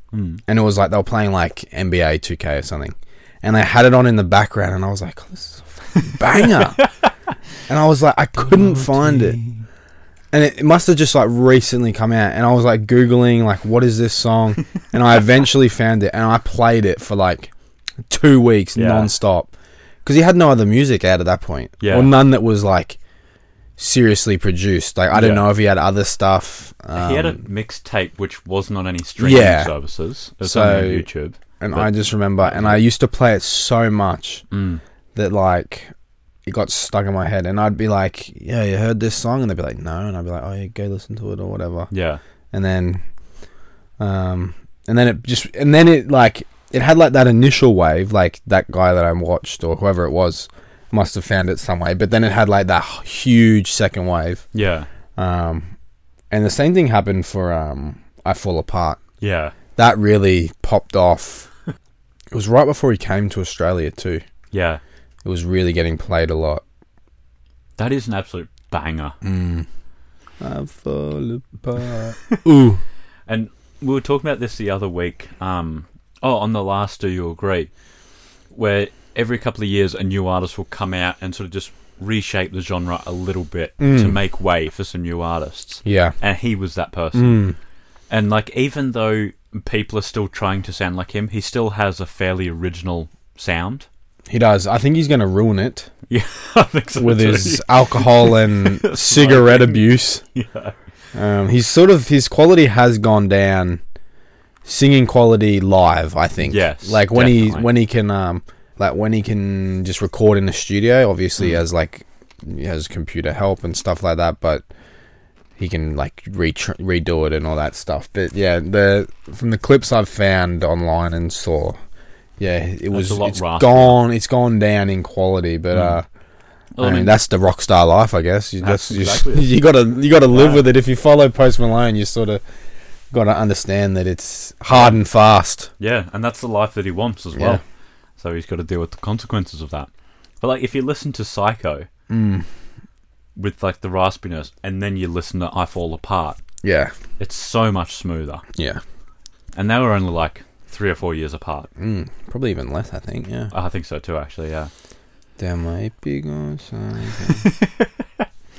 Mm. and it was like they were playing like NBA 2K or something, and they had it on in the background, and I was like, oh, "This is a fucking banger," and I was like, I couldn't find it, and it, it must have just like recently come out, and I was like googling like, "What is this song?" and I eventually found it, and I played it for like two weeks Yeah. non-stop because he had no other music out at that point, Yeah. or none that was like seriously produced. Like I don't Yeah. know if he had other stuff. Um, he had a mixtape which wasn't on any streaming yeah. services. It's So- only on YouTube. and but- I just remember, and I used to play it so much Mm. that like it got stuck in my head, and I'd be like, "Yeah, you heard this song?" and they'd be like, "No," and I'd be like, "Oh, yeah, go listen to it or whatever." Yeah, and then um and then it just and then it like it had like that initial wave like that guy that I watched or whoever it was must have found it some way but then it had like that huge second wave yeah, um and the same thing happened for um I fall apart yeah, that really popped off it was right before he came to Australia too yeah. it was really getting played a lot That is an absolute banger. I fall apart ooh And we were talking about this the other week. Um, oh, on the last Do You Agree? Where every couple of years a new artist will come out and sort of just reshape the genre a little bit Mm. to make way for some new artists. yeah And he was that Mm. person. And like, even though people are still trying to sound like him, he still has a fairly original sound. he does I think he's gonna ruin it Yeah, I think so. with too. his alcohol and cigarette abuse. Yeah. Um, he's sort of his quality has gone down. Singing quality live, I think. Yes, Like when he definitely. when he can um like when he can just record in the studio. Hmm. Obviously, as like he has computer help and stuff like that, but he can like re- redo it and all that stuff. But yeah, the from the clips I've found online and saw, yeah, it was a lot Hmm. it's raspier. gone. It's gone down in quality, but uh, Well, I I mean, mean- that's the rock star life, I guess. You That's just, you, exactly it. you gotta you gotta live with it. If you follow Post Malone, you sort of gotta understand that it's hard and fast. Yeah, and that's the life that he wants as well. Yeah. So he's got to deal with the consequences of that. But like, if you listen to Psycho Mm. with like the raspiness, and then you listen to I Fall Apart, Yeah, it's so much smoother. yeah, And they were only like three or four years apart. mm, probably even less. I think. Yeah, I think so too, actually. Yeah, there might be going uh,